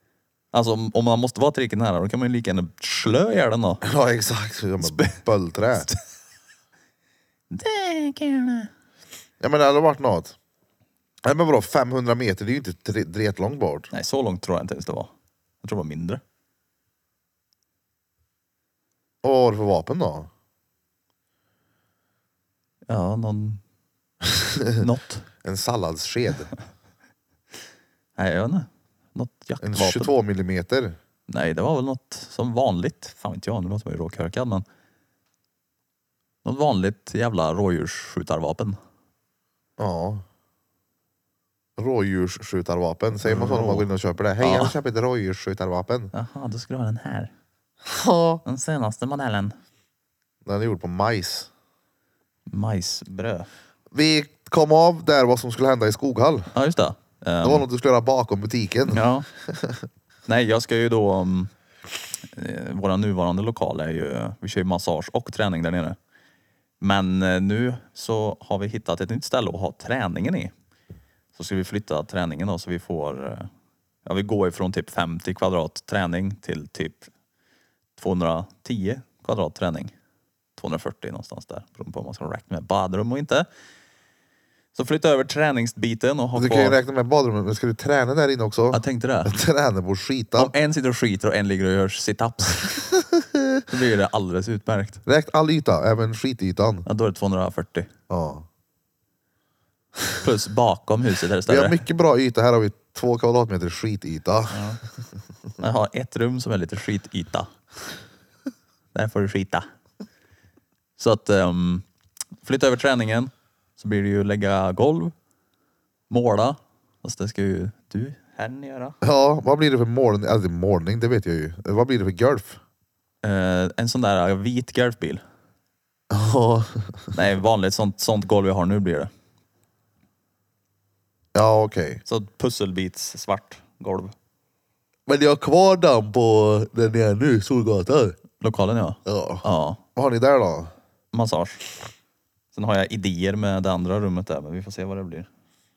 Alltså om, om man måste vara tillräckligt nära, då kan man ju lika gärna slö ihjäl den då. ja exakt. Ja, men Böldträ. Det kan jag Ja, men det hade varit något. Nej, men vadå, 500 meter, det är ju inte tre- dret långt bort. Nej, så långt tror jag inte ens det var. Jag tror det var mindre. Och vad var det för vapen då? Ja, någon... Något. En salladssked. Nej, jag vet inte. Något En jaktvapen. 22 millimeter. Nej, det var väl något som vanligt. Fan vet jag, nu låter man ju råkörkad men. Något vanligt jävla rådjursskjutarvapen. Ja. Rådjursskjutarvapen. Säger man så när man går in och köper det? Hej, jag vill köpa ett rådjursskjutarvapen. Jaha, då ska du ha den här. Ja. Den senaste modellen. Den är gjord på majs. Majsbröd. Vi kom av där vad som skulle hända i Skoghall. Ja, just det. Eh, Det var något du skulle göra bakom butiken. Ja. Nej, jag ska ju då... Um, eh, våra nuvarande lokal är ju... Vi kör ju massage och träning där nere. Men eh, nu så har vi hittat ett nytt ställe att ha träningen i. Så ska vi flytta träningen då så vi får... eh, Ja, vi går ifrån typ 50 kvadrat träning till typ 210 kvadrat träning. 240 någonstans där. Beroende på om man ska räkna med badrum och inte. Så flytta över träningsbiten och ha Du kan ju kvar... räkna med badrummet, men ska du träna där inne också? Jag tänkte det. Träna på att skita. Om en sitter och skiter och en ligger och gör situps. då blir det alldeles utmärkt. Räkna all yta, även skitytan. Ja, då är det 240. Ja. Plus bakom huset är det Vi har större. mycket bra yta, här har vi två kvadratmeter skityta. Jag har ett rum som är lite skityta. Där får du skita. Så att ehm, flytta över träningen så blir det ju lägga golv, måla. Fast det ska ju du, herrn, göra. Ja, vad blir det för målning? Alltså målning, det vet jag ju. Vad blir det för golf? Eh, en sån där eh, vit golfbil. Ja, Nej, vanligt sånt, sånt golv jag har nu blir det. ja okej. Så pusselbits svart golv. Men jag har kvar den på den ni är nu, Solgatan. Lokalen ja. Ja. Ja. Vad har ni där då? massage. Sen har jag idéer med det andra rummet där, men vi får se vad det blir.